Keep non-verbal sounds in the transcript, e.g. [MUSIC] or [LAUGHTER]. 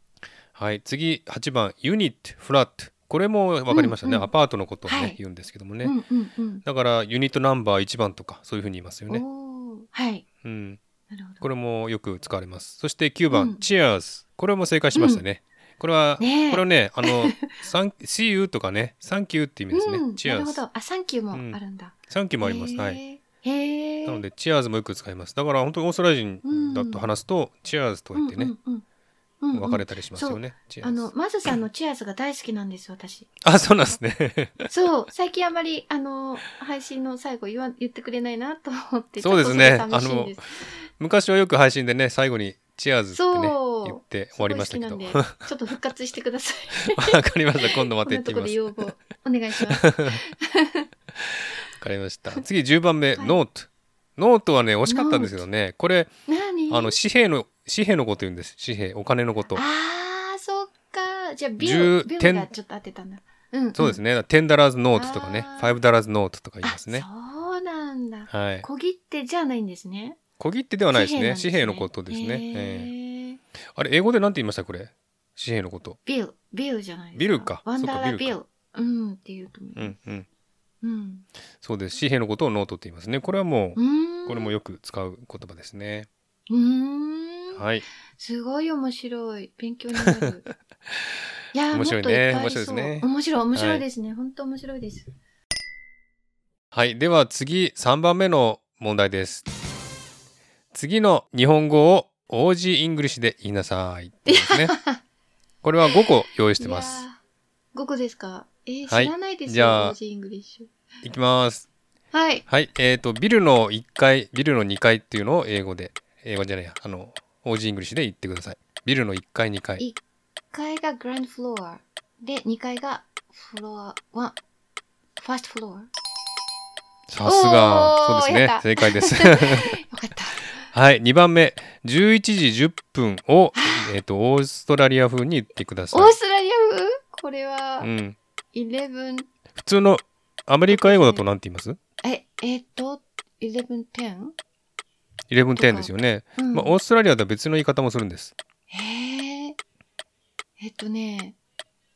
はい、次8番ユニットフラットこれも分かりましたね、うんうんアパートのことを、ねはい言うんですけどもね、うんうんうん。だからユニットナンバー1番とかそういうふうに言いますよおね、おー。はい。うん、なるほど。これもよく使われますそして9番、うんチェアーズこれも正解しましたね、これは、ねえこれはねあの [LAUGHS] 「サンシーユー」とかね「サンキュー」って意味ですね、うん、チェアーなるほズど。あ、サンキューもあるんだ。サンキューもあります、へーはい、。へえ。なのでチェアーズもよく使いますだから本当にオーストラリア人だと話すと、チェアーズとか言ってね、うんうんうん、うんうん別れたりしますよね、チェアあーのズ、マズさんのチェアーズが大好きなんです、私。あそうなんですね [LAUGHS] そう、最近あまり、あの、配信の最後言わ言ってくれないなと思って、そうですねちょっと寂しいんです昔はよく配信でね最後に「チアーズ」ってねそう言って終わりましたけすどごい好きわな [LAUGHS] んでちょっと復活してください。かりました今度まこんた行なってとみこまですわ要望、お願いし [LAUGHS] ます。かりました次10番目「はいノート」ノートはね惜しかったんですけどねこれ何あの紙幣の紙幣のこと言うんです紙幣お金のことあー、そっか。じゃあ、ビ十ュー、ビューがちょっと当てたんだ。うん、そうですね。ね「10ダラーズノート」とかね「あー5ダラーズノート」とか言いあ、ますねそうなんだ。はい小切手じゃないんですね。小切手ではないですね紙幣なのんことですねええへーあれ英語で何て言いましたこれ紙幣のことビル、ビルじゃないですか。ビルかワンダーそラっかビビルル。うんっていうと思うう。んうんうん。そうです紙幣のことをノートって言いますねこれはもうー。うんこれもよく使う言葉ですねうーん。はいすごい面白い。勉強にな [LAUGHS] る。いやー、面もっ白いとねいっぱいあり面白いそうですね面白い、面白はいいですね。本当面白いです。はい。では次、3番目の問題です。次の日本語を OG イングリッシュで言いなさい。です [LAUGHS] ね。これは5個用意してまいすや。ー。5個ですかえー、知はいらないですよ、じゃあオージーイングリッシュ。いきます。はい。はい。えっ、と、ビルの1階、ビルの2階っていうのを英語で、英語じゃないや、あの、OG イングリッシュで言ってください。ビルの1階、2階。 1階がグランドフロア。で、2階がフロア、ワン、ファーストフロア。よさすが。おそーうですやね。った正解です。 [LAUGHS] かった。はい。2番目。11時10分を、えっ、と、オーストラリア風に言ってくださいオー。ストラリア風これはう、ん、 11、普通のアメリカ英語だと何て言いますえ、えっと、1110? 11点ですよね、うん。まあ、オーストラリアでは別の言い方もするんですへえ。えっとね、